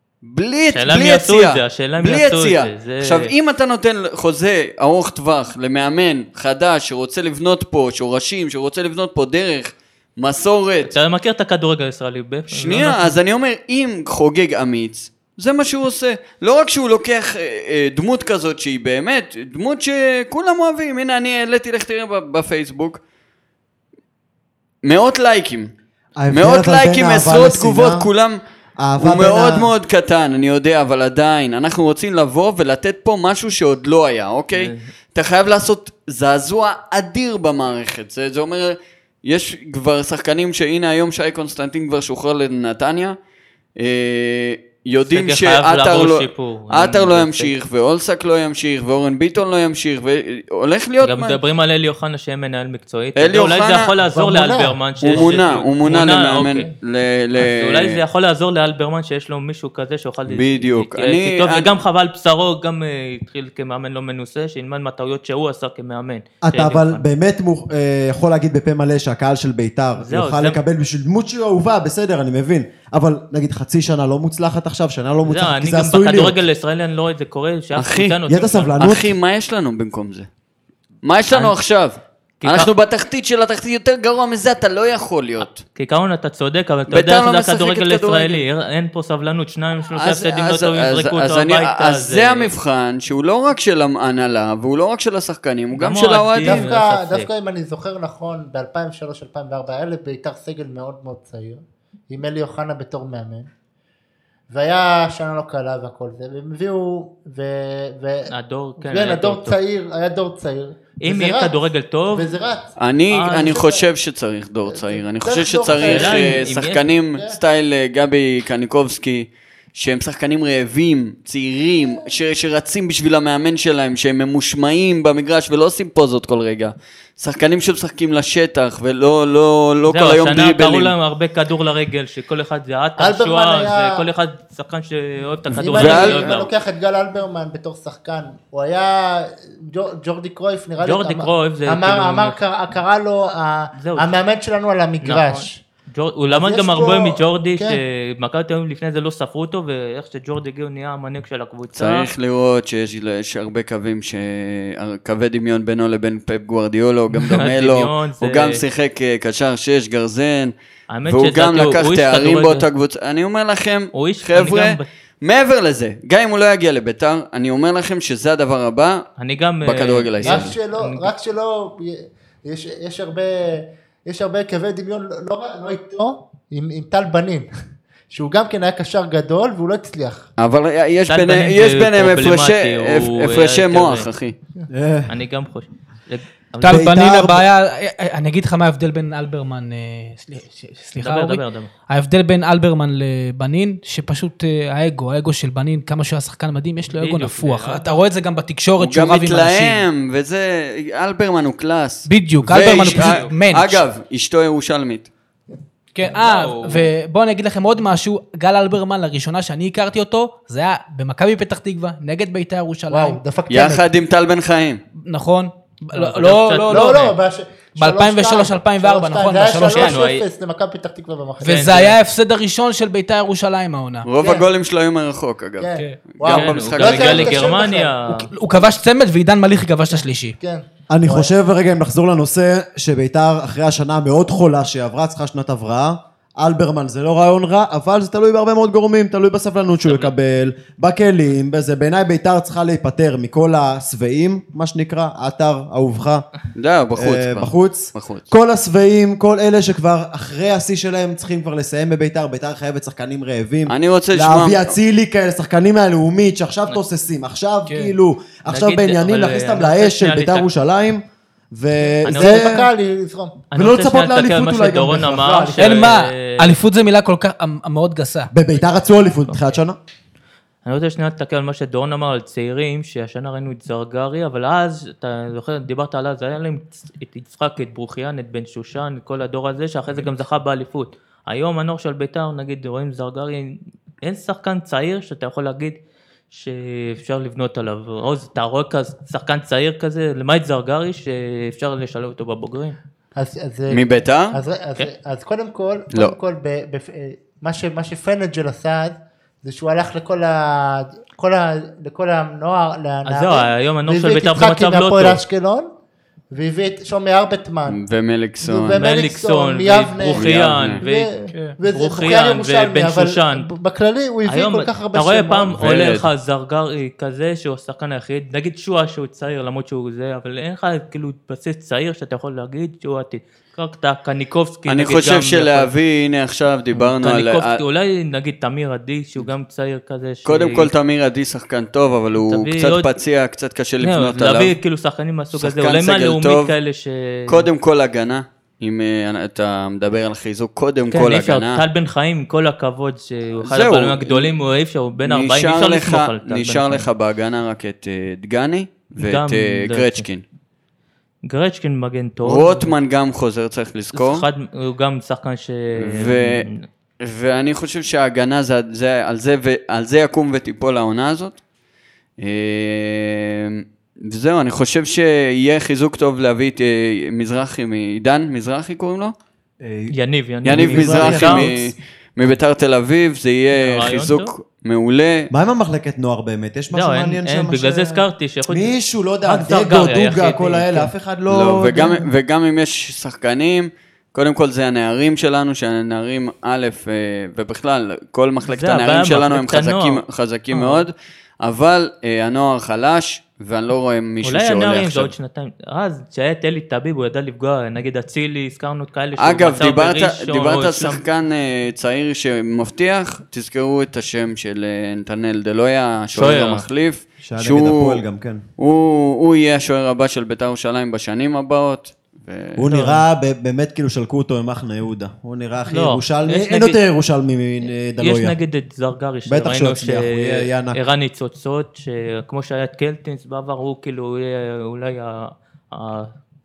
בלי השאלה בלי אם יעשו יציאה. את זה, השאלה אם בלי יעשו את יציאה. זה, זה- עכשיו, אם אתה נותן חוזה ארוך טווח למאמן חדש שרוצה לבנות פה שורשים, שרוצה לבנות פה דרך, מסורת, אתה מכיר את הכדורגל הישראלי? ב- לא שנייה, נכון. אז אני אומר, אם חוגג אמיץ, זה מה שהוא עושה. לא רק שהוא לוקח אה, אה, דמות כזאת שהיא באמת דמות שכולם אוהבים. הנה, אני העליתי, לך תראה ב- בפייסבוק. מאות לייקים. ההבדל אבל מאות בין לייקים, אהבה עשרות לשנאה- תגובות, כולם... אהבה הוא בין מאוד ה- מאוד קטן, אני יודע, אבל עדיין, אנחנו רוצים לבוא ולתת פה משהו שעוד לא היה, אוקיי? אתה חייב לעשות זעזוע אדיר במערכת. זה, זה אומר, יש כבר שחקנים שהנה היום שי קונסטנטין כבר שוחרר לנתניה, אה, יודעים זה חייב שעטר לעבור לא, שיפור. עטר לא זה- ימשיך, ואולסק לא ימשיך, ואורן ביטון לא ימשיך, והולך להיות... גם מה- מדברים על אלי אוחנה שיהיה מנהל מקצועי. אתה אלי יודע, אולי זה אוחנה- יכול לעזור הוא מונה. לאלברמן. הוא שיש- מונה, הוא מונה למאמן, אה, אוקיי. ל... ל... אז אולי זה יכול לעזור לאלברמן שיש לו מישהו כזה שיוכל בדיוק. להתייעץ אני- איתו, אני- וגם חבל בשרו, גם אה, התחיל כמאמן לא מנוסה, שילמד מהטעויות שהוא עשה כמאמן. אתה שאלי אבל אוחנה. באמת מוכ- אה, יכול להגיד בפה מלא שהקהל של ביתר זהו, יוכל זה- לקבל בשביל דמות שהיא אהובה, בסדר, אני מבין. אבל נגיד חצי שנה לא מוצלחת עכשיו, שנה לא זהו, מוצלחת, כי אני זה גם עשוי להיות. בכדורגל הישראלי אני לא רואה את זה קורה, שאף אחי, קבוצה ידע נותנת- סבלנות. אחי, מה יש לנו במקום זה? מה יש לנו עכשיו? כי אנחנו בתחתית של התחתית, יותר גרוע מזה אתה לא יכול להיות. כעיקרון אתה צודק, אבל אתה ביתר יודע לא שזה משחקת הכדורגל כדורגל. הישראלי, אין פה סבלנות, שניים שלושה אז- הפסדים לא אז- טובים, אז- יזרקו אז אותו אני- הביתה. אה, אז זה המבחן שהוא לא רק של ההנהלה, והוא לא רק של השחקנים, הוא גם גם של אוהדים. האוהדים. אין דווקא, ספק. דווקא אם אני זוכר נכון, ב-2003-2004 היה לביתר סגל מאוד מאוד צעיר, עם אלי אוחנה בתור מאמן, והיה שנה לא קלה והכל זה, והם הביאו, ו... ו... הדור, כן, כן, היה הדור טוב, טוב. צעיר, היה דור צעיר. אם וזה יהיה רץ, כדורגל טוב, וזה רץ. אני אה, אני זה- חושב שצריך דור צעיר, אני חושב דור שצריך צעיר. אה, אם יש- כן. שחקנים סטייל אה, גבי קניקובסקי, שהם שחקנים רעבים, צעירים, ש- שרצים בשביל המאמן שלהם, שהם ממושמעים במגרש ולא עושים פוזות כל רגע. שחקנים שמשחקים לשטח ולא לא- לא כל היום השנה קראו דריבלים. להם הרבה כדור לרגל, שכל אחד זה עטר, אלברמן שואה, היה- וכל אחד שחקן שאוהב את אם הכדור. ואל- אני- ואוהב אם אני את ה- לוקח את גל אלברמן בתור שחקן, הוא היה ג'ור- ג'ורדי קרויף, נראה לי, ג'ורדי אמר- קרויף זה כאילו- אמר, אמר, קרא- קרא לו, ה- זהו. המאמן שלנו על המגרש. נכון. ג'ור- הוא למד יש גם הרבה פה- מג'ורדי, כן. שמכבי תל אביב לפני זה לא ספרו אותו, ואיך שג'ורדי הגיע הוא נהיה המנהיג של הקבוצה. צריך לראות שיש יש הרבה קווים, ש... אה, קווי דמיון בינו לבין פפ גוורדיאולו, הוא גם דומה לו, הדמיון הוא זה- גם שיחק אה, קשר שש, גרזן, האמת והוא שלדעתי גם הוא- לקח הוא איש תארים כדורגל. באותה קבוצה. אני אומר לכם, הוא איש- אני חבר'ה, גם ב- מעבר לזה, גם אם הוא לא יגיע לביתר, אני אומר לכם שזה הדבר הבא אני גם... אה, בכדורגל רק הישראלי. שלא, רק שלא, יש, יש הרבה, יש הרבה קווי דמיון, לא, לא, לא איתו, עם, עם טל בנין, שהוא גם כן היה קשר גדול והוא לא הצליח. אבל יש דן ביניהם- בנין יש זה ביניהם פרובלמטי, הפרשי- הוא, הפ- הפרשי אה, מוח, כזה. אחי. אה, אני גם אה, חושב. טל בית"ר- בנין הבעיה, אה, אה, אני אגיד לך מה ההבדל בין אלברמן, אה, סלי- ש- סליחה דבר, אורי, דבר, דבר. ההבדל בין אלברמן לבנין, שפשוט אה, האגו, האגו של בנין, כמה שהוא היה שחקן מדהים, יש לו אגו בדיוק, נפוח, אה. אתה רואה את זה גם בתקשורת הוא שהוא גם רב עם אנשים. מתלהם, וזה... אלברמן הוא קלאס. בדיוק, ואיש- אלברמן הוא פשוט אה, מענץ'. אגב, אשתו ירושלמית. כן, אה, וואו. ובואו אני אגיד לכם עוד משהו, גל אלברמן, לראשונה שאני הכרתי אותו, זה היה במכבי פתח תקווה, נגד בית"ר ירושלים, וואו, דפק צמד. יחד עם טל בן חיים. נכון? אה, זה לא, לא, קצת- לא, לא, לא. לא, בש- ב- 3-2, 2003, נכון, זה כן, היה ב- 3-0 3-2, למכבי פתח תקווה כן, במחצית. וזה היה ההפסד הראשון של בית"ר ירושלים העונה. רוב כן. הגולים שלו היו מרחוק, אגב. כן. כן. וואו. גם במשחק הוא גם הזה. הגיע לא צריך לגרמניה. הוא כבש צמד ועידן מליך כבש את השלישי. כן. אני חושב, רגע, אם נחזור לנושא, שביתר אחרי השנה המאוד חולה שעברה, צריכה שנת הבראה. אלברמן זה לא רעיון רע, אבל זה תלוי בהרבה מאוד גורמים, תלוי בסבלנות כן. שהוא יקבל, בכלים, בזה. בעיניי ביתר צריכה להיפטר מכל השבעים, מה שנקרא, עטר, אהובך. זהו, בחוץ. אה, כבר. בחוץ. בחוץ. כל השבעים, כל אלה שכבר אחרי השיא שלהם צריכים כבר לסיים בביתר, ביתר חייבת שחקנים רעבים. אני רוצה לשמוע- להביא אצילי כאלה, שחקנים מהלאומית שעכשיו תוססים, עכשיו כן. כאילו, עכשיו נגיד, בעניינים אבל, להכניס אה, אותם אני רוצה לאש של שנייה ביתר להתעכב. ירושלים, אני וזה... זה בקהל לזרום. אני ולא רוצה לצפות שנייה להתעכב על לאליפות מה אולי גם שדורון בהכרח, אמר. לא, ש- אין מה, אה, אליפות זו מילה כל כך מאוד גסה. בביתר רצו אליפות בתחילת שנה. אני רוצה שנייה להתעכב על מה שדורון אמר על צעירים, שהשנה ראינו את זרגרי, אבל אז, אתה זוכר, דיברת על אז, היה להם את יצחק, את ברוכיאן, את בן שושן, את כל הדור הזה, שאחרי זה גם זכה באליפות. היום הנוער של ביתר, נגיד, רואים זרגרי, אין שחקן צעיר שאתה יכול להגיד שאפשר לבנות עליו. עוז, אתה רואה כזה, שחקן צעיר כזה, למעט זרגרי, שאפשר לשלב אותו בבוגרים. אז- אז, אה, מביתר? אז- אז- כן. אז קודם כל, לא. קודם כל, ב- בפ- אה, מה ש- מה שפנג'ל עשה אז, זה שהוא הלך לכל ה... כל ה... לכל הנוער, לנערים. זהו, היום הנוער של והביא את בית"ר יצחקי במצב לא מהפועל טוב. אשקלון, והביא את שומי ארבטמן. ומליקסון. נו, באמת. מליקסון, מליקסון, מיבנה. ברוכיאן, מיבנה. ו- ברוכיאן ברוכיאן ובן שושן. בכללי הוא הביא כל כך הרבה אתה רואה פעם ורד. עולה לך זרגרי כזה שהוא השחקן היחיד, נגיד שואה שהוא צעיר למרות שהוא זה, אבל אין לך כאילו בסיס צעיר שאתה יכול להגיד שהוא עתיד. רק את הקניקובסקי. אני נגיד, חושב גם שלהביא, הנה עכשיו דיברנו יכול- על... קניקובסקי, על- אולי נגיד תמיר עדי שהוא גם צעיר כזה. ש- קודם כל תמיר עדי שחקן טוב, אבל הוא תביא קצת עוד- פציע, קצת קשה כן, לבנות עליו. להביא כאילו שחקנים מהסוג הזה, שחקן אולי סגל טוב. מהלאומית כאלה ש... קודם כל הגנה, אם אה, אתה מדבר על חיזוק, קודם כן, כל אי אפשר, הגנה. טל בן חיים, עם כל הכבוד, שהוא אחד זהו. הפעמים הגדולים, הוא אי אפשר, הוא בן 40, אי אפשר נשאר לסמוך לך, על טל בן נשאר חיים. לך בהגנה רק את אה, דגני גם ואת אה, דרצ'קין. גרצ'קין. גרצ'קין מגן טוב. רוטמן גם חוזר, צריך לזכור. אחד, הוא גם שחקן ש... ו- ואני חושב שההגנה, זה, זה, על, זה, ו- על זה יקום ותיפול העונה הזאת. אה, וזהו, אני חושב שיהיה חיזוק טוב להביא את אה, מזרחי, מ- עידן מזרחי קוראים לו? יניב, יניב. יניב מזרחי גם. מ- מביתר תל אביב, זה יהיה רעיון טוב. חיזוק מעולה. מה עם המחלקת נוער באמת? יש משהו לא, אין, מעניין שם? אין, בגלל ש- זה הזכרתי שיכול להיות... מישהו, לא יודע, רק דגו, זרגרי דוגה, היחיד, כל כן. האלה, אף אחד לא, לא... וגם, וגם אם יש שחקנים, קודם כל זה הנערים שלנו, שהנערים א', אה, ובכלל, כל מחלקת זה הבעיה, הנערים שלנו הם מחלקת חזקים, הנוער. אה. חזקים מאוד, אבל אה, הנוער חלש, ואני לא רואה מישהו אולי שעולה הנערים זה עכשיו. עוד שנתיים. אז, כשהיה את אלי טביב, הוא ידע לפגוע, נגיד אצילי, הזכרנו את כאלה שהוא אגב, מצא דיברת, בראשון, או דיברת על שם. שחקן אה, צעיר שמבטיח, תזכרו את השם של אה, נתנאל דלויה, השוער שוער. המחליף, שהיה נגד הפועל גם, כן. הוא, הוא יהיה השוער הבא של בית"ר ירושלים בשנים הבאות. ו... הוא נראה ב- באמת כאילו שלקו אותו עם אחנה יהודה. הוא נראה הכי לא, ירושלמי, יש אין נגיד- אה, יותר ירושלמי יש מדלויה. נגיד את זרגרי, לא שהוא שראינו יצליח, הוא יהיה ענק. שהראה ניצוצות, שכמו שהיה את קלטינס בעבר, הוא כאילו יהיה אולי ה- ה-